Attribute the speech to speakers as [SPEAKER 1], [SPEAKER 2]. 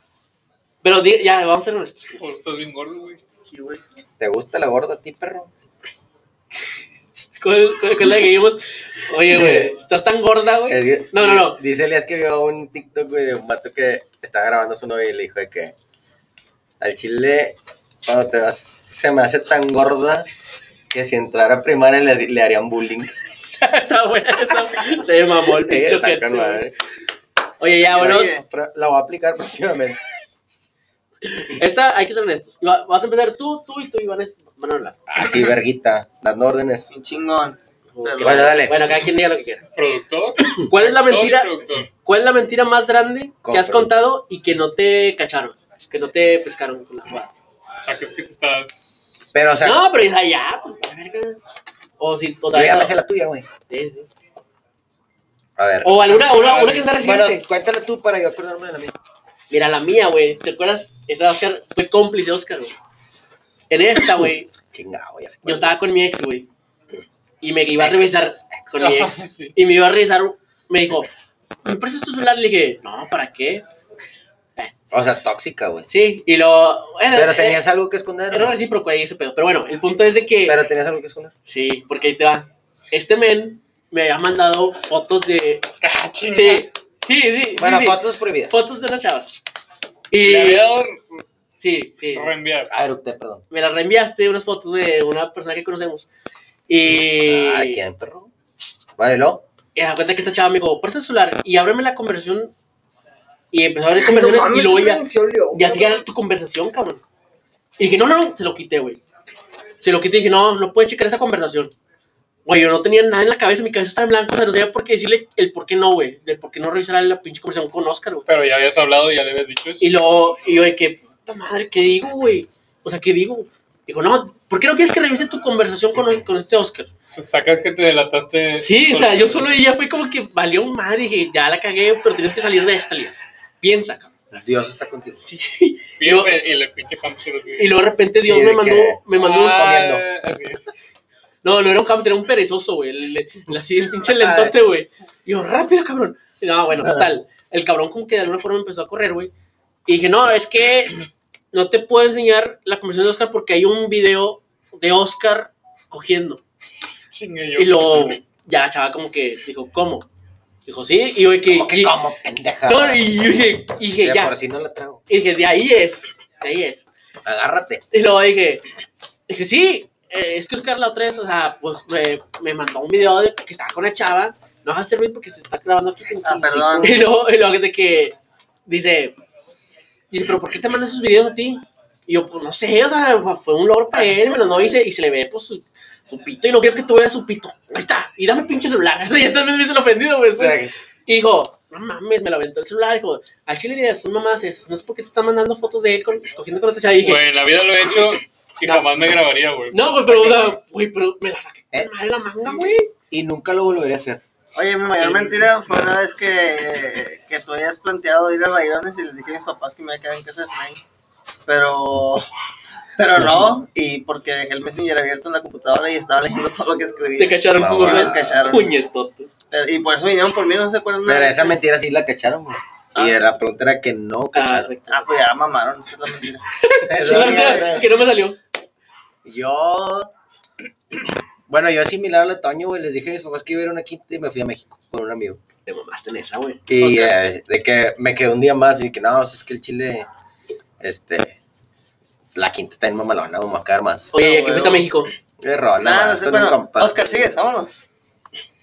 [SPEAKER 1] Pero di- ya, vamos a cerrar con esto.
[SPEAKER 2] Oh, estás bien gordo, güey.
[SPEAKER 3] Sí, güey.
[SPEAKER 4] ¿Te gusta la gorda a ti, perro?
[SPEAKER 1] ¿Cuál, cuál- cuál es la que vimos? Oye, güey, estás tan gorda, güey.
[SPEAKER 4] Es-
[SPEAKER 1] No, no, no.
[SPEAKER 4] Dice Elías que vio un TikTok, güey, de un vato que estaba grabando a su novia y le dijo de que al chile, cuando te vas, se me hace tan gorda que si entrara a primaria le, le harían bullying.
[SPEAKER 1] está buena eso. Se mamó el
[SPEAKER 4] Ella
[SPEAKER 1] pinche
[SPEAKER 4] está eh.
[SPEAKER 1] ojete,
[SPEAKER 4] con
[SPEAKER 1] güey.
[SPEAKER 4] madre.
[SPEAKER 1] Oye, ya, bueno,
[SPEAKER 3] Oye.
[SPEAKER 4] Pero La voy a aplicar próximamente.
[SPEAKER 1] esta hay que ser honestos. Iba- Vas a empezar tú, tú y tú, Iván, es- van a hablar.
[SPEAKER 4] Así, verguita, dando órdenes.
[SPEAKER 3] Un chingón.
[SPEAKER 1] Ok,
[SPEAKER 4] Bueno, dale.
[SPEAKER 1] Bueno, cada quien diga lo que quiera.
[SPEAKER 2] ¿Productor?
[SPEAKER 1] ¿Cuál es la
[SPEAKER 2] actor y
[SPEAKER 1] mentira,
[SPEAKER 2] productor.
[SPEAKER 1] cuál es la mentira más grande que has
[SPEAKER 4] Compro.
[SPEAKER 1] contado y que no te cacharon? Que no te pescaron con la jugada.
[SPEAKER 2] Saques que te estás.
[SPEAKER 4] Pero, o sea,
[SPEAKER 1] no, pero ya, ya, pues, la verga. O si
[SPEAKER 4] yo
[SPEAKER 1] todavía
[SPEAKER 4] ya me
[SPEAKER 1] no.
[SPEAKER 4] sé la tuya, güey.
[SPEAKER 1] Sí, sí.
[SPEAKER 4] A ver.
[SPEAKER 1] O alguna, una, una que sea reciente.
[SPEAKER 4] Bueno, cuéntala tú para yo acordarme de la mía.
[SPEAKER 1] Mira, la mía, güey. ¿Te acuerdas? Esa Oscar fue cómplice de Oscar, güey. En esta, güey,
[SPEAKER 4] Chingado, ya sé.
[SPEAKER 1] yo estaba con mi ex, güey. y me iba a revisar con mi ex.
[SPEAKER 2] Sí.
[SPEAKER 1] Y me iba a revisar, me dijo, ¿me prestas tu celular? Le dije, no, ¿para qué?
[SPEAKER 4] O sea, tóxica, güey.
[SPEAKER 1] Sí, y lo... Bueno,
[SPEAKER 4] Pero
[SPEAKER 1] eh,
[SPEAKER 4] tenías algo que esconder.
[SPEAKER 1] Era
[SPEAKER 4] ¿no?
[SPEAKER 1] recíproco ahí ese pedo. Pero bueno, el punto es de que...
[SPEAKER 4] Pero tenías algo que esconder.
[SPEAKER 1] Sí, porque ahí te va. Este men me ha mandado fotos de...
[SPEAKER 2] Ah,
[SPEAKER 1] Sí,
[SPEAKER 2] chinga.
[SPEAKER 1] sí, sí. sí,
[SPEAKER 4] Bueno,
[SPEAKER 1] sí.
[SPEAKER 4] fotos prohibidas.
[SPEAKER 1] Fotos de las chavas. Y...
[SPEAKER 2] Le había dado
[SPEAKER 1] Sí, sí.
[SPEAKER 2] reenviar.
[SPEAKER 4] Ah, eructé, perdón.
[SPEAKER 1] Me las reenviaste unas fotos de una persona que conocemos. Y...
[SPEAKER 4] Ah, ¿quién, perro? Vale, ¿no?
[SPEAKER 1] Y me da cuenta que esta chava me dijo, presta el celular y ábreme la conversación. Y empezó a abrir
[SPEAKER 3] Ay, no
[SPEAKER 1] conversaciones
[SPEAKER 3] mames,
[SPEAKER 1] y luego
[SPEAKER 3] sí
[SPEAKER 1] ya,
[SPEAKER 3] me enciolió,
[SPEAKER 1] ya
[SPEAKER 3] güey.
[SPEAKER 1] sigue tu conversación, cabrón. Y dije, no, no, no, se lo quité, güey. Se lo quité y dije, no, no puedes checar esa conversación. Güey, yo no tenía nada en la cabeza, mi cabeza estaba en blanco, o sea, no sabía por qué decirle el por qué no, güey. De por qué no revisar la pinche conversación con Oscar, güey.
[SPEAKER 2] Pero ya habías hablado, ya le habías dicho eso.
[SPEAKER 1] Y luego, y yo, de que, puta madre, ¿qué digo, güey? O sea, ¿qué digo? Dijo, no, ¿por qué no quieres que revise tu conversación con, con este Oscar?
[SPEAKER 2] Se saca que te delataste.
[SPEAKER 1] Sí, o sea, yo solo ella fue como que valió madre y dije, ya la cagué, pero tienes que salir de esta, Elías. Piensa, cabrón.
[SPEAKER 4] Dios está contigo.
[SPEAKER 1] Sí.
[SPEAKER 2] Piensa y le pinche hamster así.
[SPEAKER 1] Y luego de repente Dios
[SPEAKER 4] Sí,
[SPEAKER 1] me
[SPEAKER 4] de
[SPEAKER 1] mandó,
[SPEAKER 4] que-
[SPEAKER 1] me mandó un...
[SPEAKER 2] Ah, así es.
[SPEAKER 1] No, no era un hamster, era un perezoso, güey. el- el- Así, el pinche lentote, güey. Y yo, rápido, cabrón. Y no, bueno, total. El cabrón como que de alguna forma empezó a correr, güey. Y dije, no, es que no te puedo enseñar la conversación de Oscar porque hay un video de Oscar cogiendo.
[SPEAKER 2] Chinga yo.
[SPEAKER 1] Y luego ya la chava como que dijo, ¿cómo? Dijo, sí. Y yo, de que...
[SPEAKER 4] ¿Cómo que
[SPEAKER 1] y-
[SPEAKER 4] como, pendeja?
[SPEAKER 1] No, y yo dije, y
[SPEAKER 4] Que
[SPEAKER 1] dije ya.
[SPEAKER 4] por si no la trago.
[SPEAKER 1] Y dije, de ahí es, de ahí es.
[SPEAKER 4] Agárrate.
[SPEAKER 1] Y luego dije, dije, sí, eh, es que Oscar la otra vez, o sea, pues me, me mandó un video de que estaba con la chava, no vas a servir porque se está grabando aquí. con-
[SPEAKER 3] Ah, perdón.
[SPEAKER 1] Y luego, y luego de que, dice, dice, pero ¿por qué te mandan esos videos a ti? Y yo, pues no sé, o sea, fue un logro para él, me lo no, y se, y se le ve, pues, su, su pito, y no quiero que tú veas su pito. Ahí está, y dame pinche celular. ya también me hice el ofendido, pues. Y dijo, no mames, me lo aventó el celular. Dijo, al chile le son mamás esas. No es porque te están mandando fotos de él con- cogiendo con otra chava. Y dije,
[SPEAKER 2] Güey, en la vida lo he hecho y
[SPEAKER 1] No.
[SPEAKER 2] jamás me grabaría, güey.
[SPEAKER 1] no, güey, pero, o sea, güey, pero me la saqué con
[SPEAKER 4] Eh.
[SPEAKER 1] madre de la manga, güey.
[SPEAKER 4] Y nunca lo volveré a hacer.
[SPEAKER 3] Oye, mi mayor mentira fue una vez que, que tú habías planteado ir a Rayones y les dije a mis papás que me iba a quedar en casa de Frank. Pero, pero no, y porque dejé el Messenger abierto en la computadora y estaba leyendo todo lo que escribí.
[SPEAKER 1] Te cacharon
[SPEAKER 4] Ah,
[SPEAKER 1] tus
[SPEAKER 4] bueno,
[SPEAKER 1] mamás.
[SPEAKER 3] me cacharon.
[SPEAKER 1] Puñetote.
[SPEAKER 3] Pero- y por eso vinieron por mí, no se acuerdan
[SPEAKER 4] Pero
[SPEAKER 3] de
[SPEAKER 4] esa mentira sí la cacharon, güey. Y la pregunta era que no
[SPEAKER 1] Ah,
[SPEAKER 4] cacharon. Ah,
[SPEAKER 1] exacto.
[SPEAKER 3] Ah, pues ya mamaron, esa es la mentira.
[SPEAKER 1] Sí, la verdad, que no me salió.
[SPEAKER 4] Yo. Bueno, yo similar al otoño, güey. Les dije a mis papás que iba a ir a una quinta y me fui a México con un amigo.
[SPEAKER 1] Te mamaste en esa, güey.
[SPEAKER 4] Y
[SPEAKER 1] O sea,
[SPEAKER 4] eh, de que me quedé un día más y que no, es que el chile. Este. La quinta está en mamalona, vamos a quedar más.
[SPEAKER 1] Oye, ¿y a
[SPEAKER 3] no,
[SPEAKER 1] qué
[SPEAKER 3] güey.
[SPEAKER 1] fuiste a México?
[SPEAKER 4] Eh, rola,
[SPEAKER 3] Nada, no
[SPEAKER 4] más,
[SPEAKER 3] sé,
[SPEAKER 4] con un
[SPEAKER 3] bueno,
[SPEAKER 4] compa.
[SPEAKER 3] Oscar, sigues, vámonos.